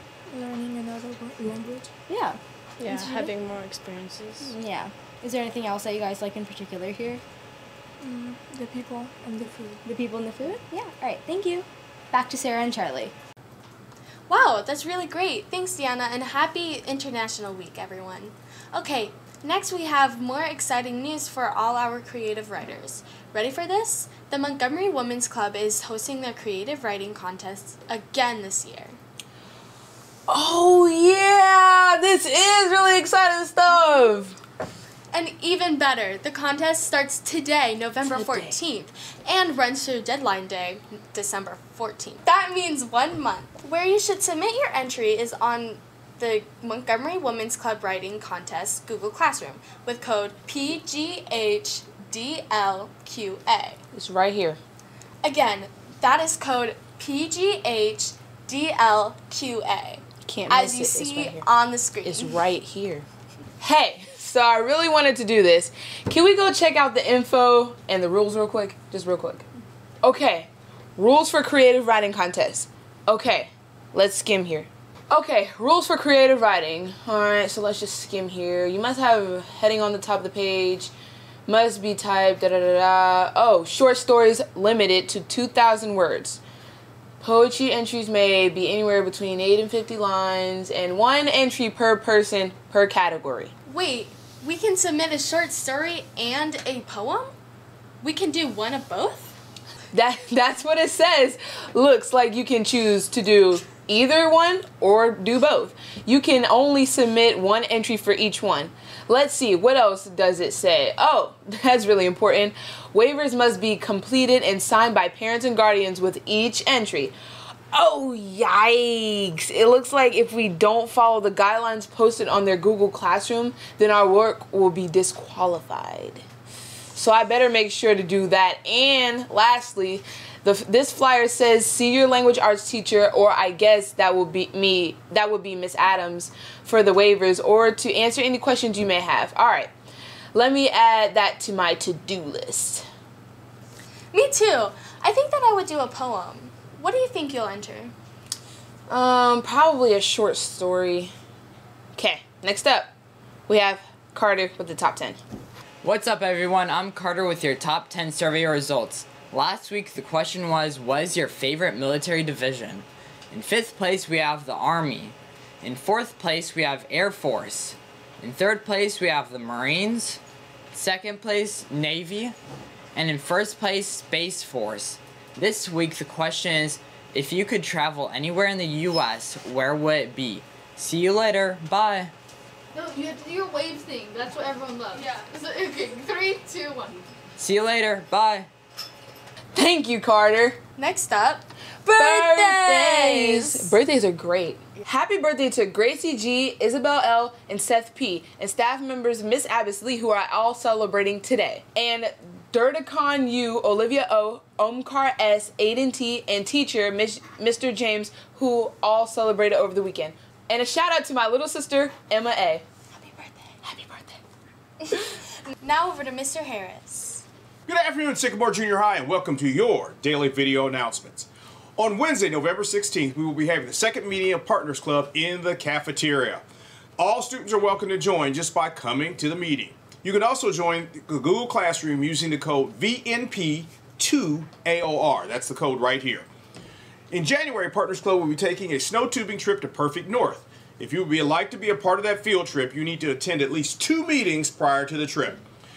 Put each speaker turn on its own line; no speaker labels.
Learning another language.
Yeah.
Yeah,
you?
having more experiences.
Yeah. Is there anything else that you guys like in particular here?
Mm, the people and the food.
The people and the food? Yeah. All right. Thank you. Back to Sarah and Charlie.
Wow, that's really great. Thanks, Deanna, and happy International Week, everyone. Okay, next we have more exciting news for all our creative writers. Ready for this? The Montgomery Women's Club is hosting their creative writing contest again this year.
Oh, yeah, this is really exciting stuff.
And even better, the contest starts today, November
Today.
14th, and runs through deadline day, December 14th. That means one month. Where you should submit your entry is on the Montgomery Women's Club Writing Contest Google Classroom with code PGHDLQA.
It's right here.
Again, that is code PGHDLQA.
Can't
As you
it.
see
right here.
on the screen.
It's right here. Hey, so I really wanted to do this. Can we go check out the info and the rules real quick? Just real quick. Okay, rules for creative writing contest. Okay, let's skim here. Okay, rules for creative writing. Alright, so let's just skim here. You must have a heading on the top of the page. Must be typed, da da da da. Oh, short stories limited to 2,000 words. Poetry entries may be anywhere between 8 and 50 lines, and one entry per person per category.
Wait, we can submit a short story and a poem? We can do one of both?
That That's what it says. Looks like you can choose to do either one or do both. You can only submit one entry for each one. Let's see, what else does it say? Oh, that's really important. Waivers must be completed and signed by parents and guardians with each entry. Oh, yikes. It looks like if we don't follow the guidelines posted on their Google Classroom, then our work will be disqualified. So I better make sure to do that. And lastly, the, this flyer says see your language arts teacher or I guess that will be me that would be Miss Adams for the waivers or to answer any questions you may have. All right. Let me add that to my to-do list.
Me too. I think that I would do a poem. What do you think you'll enter?
Um probably a short story. Okay, next up. We have Carter with the top 10.
What's up, everyone? I'm Carter with your top 10 survey results. Last week, the question was What is your favorite military division? In fifth place, we have the Army. In fourth place, we have Air Force. In third place, we have the Marines. Second place, Navy. And in first place, Space Force. This week, the question is If you could travel anywhere in the US, where would it be? See you later. Bye.
No, you have to do your wave thing. That's what everyone loves. Yeah. So, okay, three, two, one.
See you later. Bye.
Thank you, Carter.
Next up,
Birthdays! Birthdays are great. Happy birthday to Gracie G, Isabel L, and Seth P, and staff members Miss Abbas Lee, who are all celebrating today. And Durticon U, Olivia O, Omkar S, Aiden T, and teacher Miss, Mr. James, who all celebrated over the weekend. And a shout out to my little sister, Emma A. Happy birthday. Happy birthday.
Now over to Mr. Harris.
Good afternoon, Sycamore Junior High, and welcome to your daily video announcements. On Wednesday, November 16th, we will be having the second meeting of Partners Club in the cafeteria. All students are welcome to join just by coming to the meeting. You can also join the Google Classroom using the code VNP2AOR. That's the code right here. In January, Partners Club will be taking a snow tubing trip to Perfect North. If you would be like to be a part of that field trip, you need to attend at least two meetings prior to the trip.